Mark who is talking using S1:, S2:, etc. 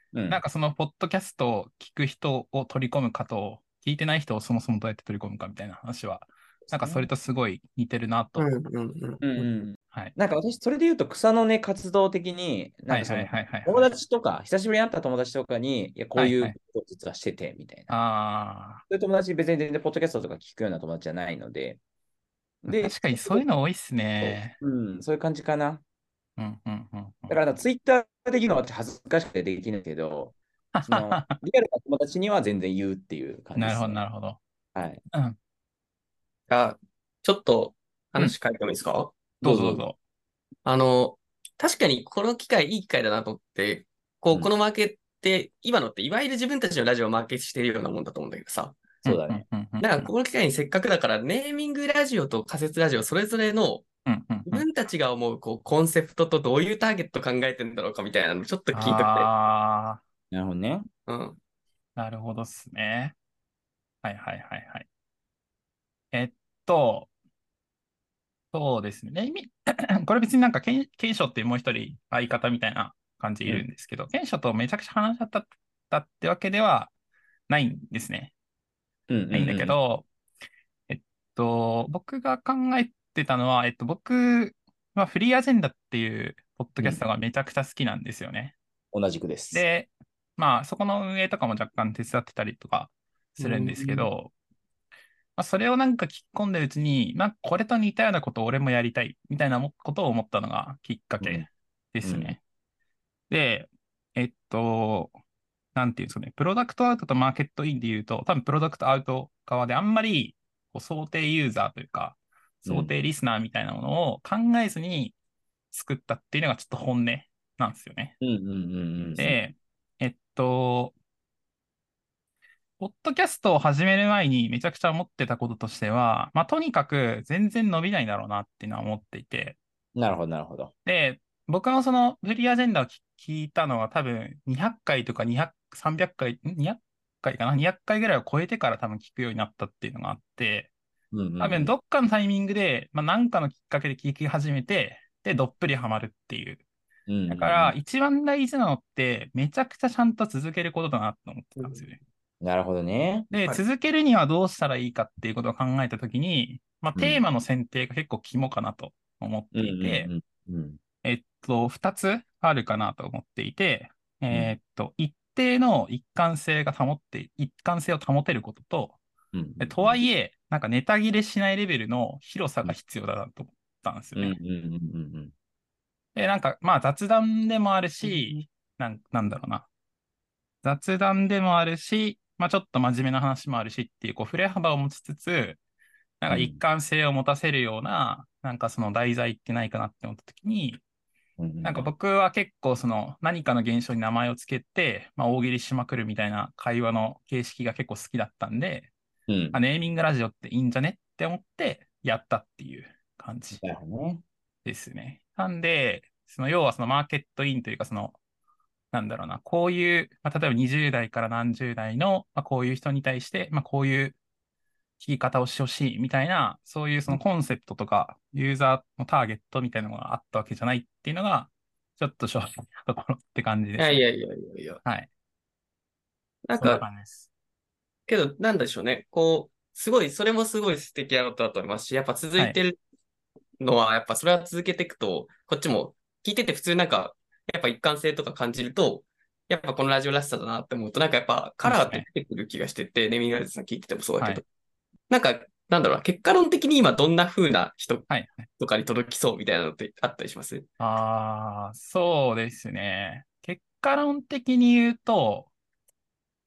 S1: うん
S2: なんかそのポッドキャストを聞く人を取り込むかと、聞いてない人をそもそもどうやって取り込むかみたいな話は、なんかそれとすごい似てるなと。
S3: うんうんうん。
S1: うんうん
S2: はい。
S1: なんか私、それで言うと草の根活動的に、な
S2: は
S1: ん
S2: い
S1: かその
S2: はいはいはい。
S1: 友達とか、久しぶりに会った友達とかに、いや、こうい
S2: はいうはい
S1: ことを実はしてて、みたいな。
S2: あ
S1: そういう友達、別に全然ポッドキャストとか聞くような友達じゃないので。
S2: あ。
S1: で、
S2: 確かにそういうの多いっすね。
S1: うん、そういう感じかな。
S2: うんうんうんうん。
S1: だから、ツイッターできるのは私恥ずかしくてできないけど、そ のリアルな友達には全然言うっていう感じ
S2: な
S1: です、
S2: るほど、な
S1: る
S2: るほど。
S1: ほど。はい。
S3: あ、ちょっと話変えてもいいですか、
S2: どうぞどうぞ。
S3: あの、確かにこの機会、いい機会だなと思って、こ
S1: う
S3: う、
S1: ん
S3: このマーケって、今のって、いわゆる自分たちのラジオをマーケットしてるようなもんだと思うんだけどさ。
S1: そうだね。
S2: うんうんうんうん。
S3: だから、この機会にせっかくだから、ネーミングラジオと仮説ラジオ、それぞれの
S2: うんうんうん
S3: 自分たちが思う、こう、コンセプトとどういうターゲット考えてんだろうかみたいなの、ちょっと聞いとくて。
S2: あ
S1: なるほどね。
S3: うん。
S2: ー、なるほどっすね。はいはいはいはい。えっと、そうですね。ネーミ これ別になんか、ケンケンショウっていうもう一人相方みたいな感じいるんですけど、ケンショウとめちゃくちゃ話し合ったったってわけではないんですね。
S1: うんうんうん、
S2: ないんだけど、えっと、僕が考えてたのは、えっと、僕はフリーアジェンダっていうポッドキャストがめちゃくちゃ好きなんですよね。
S1: 同じくです。
S2: で、まあ、そこの運営とかも若干手伝ってたりとかするんですけど、まあ、それをなんか聞き込んでるうちに、まあ、これと似たようなことを俺もやりたいみたいなもことを思ったのがきっかけですね。で、えっと、なんていうんですかね、プロダクトアウトとマーケットインで言うと、多分プロダクトアウト側であんまりこう想定ユーザーというか、
S1: うん
S2: 想定リスナーみたいなものを考えずに作ったっていうのがちょっと本音なんですよね。
S1: うんうんうんうん。
S2: で、えっと、ポッドキャストを始める前にめちゃくちゃ思ってたこととしては、まあ、とにかく全然伸びないだろうなっていうのは思っていて、
S1: なるほど、なるほど。
S2: で、僕のそのフリーアジェンダを聞聞いたのは多分200回とか200、300回、ん200回かな ?200 回ぐらいを超えてから多分聞くようになったっていうのがあって、
S1: うんうんうん
S2: 多分どっかのタイミングで、まあ、なんかのきっかけで聞き始めて、で、どっぷりハマるってい
S1: うんう
S2: う。
S1: んうん
S2: だから、、一番大事なのって、めちゃくちゃちゃんと続けることだなと思ってたんですよね。
S1: なるほどね。
S2: で、
S3: はい
S2: 続けるにはどうしたらいいかっていうことを考えたときに、まあ、
S1: うん
S2: テーマの選定が結構肝かなと思っていて、
S1: うんうんうん
S2: えっと、2つあるかなと思っていて、えーっと、一定の一貫性が保って、一貫性を保てることと、
S1: うんうん
S2: でとはいいえ、なんかネタ切れしないレベルの広さが必要だなと思ったんです
S1: う
S2: よ
S1: んう
S2: ね。
S1: んうんうん
S2: で、なんか、まあ雑談でもあるし、なん、なんだろうな。雑談でもあるし、まあちょっと真面目な話もあるしっていう、こう、触れ幅を持ちつつ、なんか一貫性を持たせるような、なんかその題材ってないかなって思った時に、
S1: うんうん。
S2: なんか僕は結構その何かの現象に名前をつけて、まあ大喜利しまくるみたいな会話の形式が結構好きだったんで、
S1: うん
S2: あ、ネーミングラジオっていいんじゃねって思ってやったっていう感じ。
S1: なるほどね。
S2: ですね。なんで、その要はそのマーケットインというか、その、なんだろうな、こういう、まあ、例えば20代から何十代の、まあ、こういう人に対して、まあ、こういう聞き方をしてほしいみたいな、そういうそのコンセプトとか、ユーザーのターゲットみたいなのがあったわけじゃないっていうのが、ちょっと正直 なところって感じ
S3: い
S2: です、
S3: や
S2: ね。
S3: いやいやいやいや。
S2: はい。
S3: なん
S2: そんな
S3: か、
S2: 感じです。
S3: けど、なんでしょうね。こう、すごい、それもすごい素敵なことだと思いますし、やっぱ続いてるのは、やっぱそれは続けていくと、こっちも聞いてて普通なんか、やっぱ一貫性とか感じると、やっぱこのラジオらしさだなって思うと、なんかやっぱカラーって出てくる気がしてて、ネミガルズさん聞いててもそうだけど、
S2: は
S3: なんか、なんだろうな、結果論的に今どんな風な人
S2: はい。
S3: とかに届きそうみたいなのってあったりします
S2: ああ、そうですね。結果論的に言うと、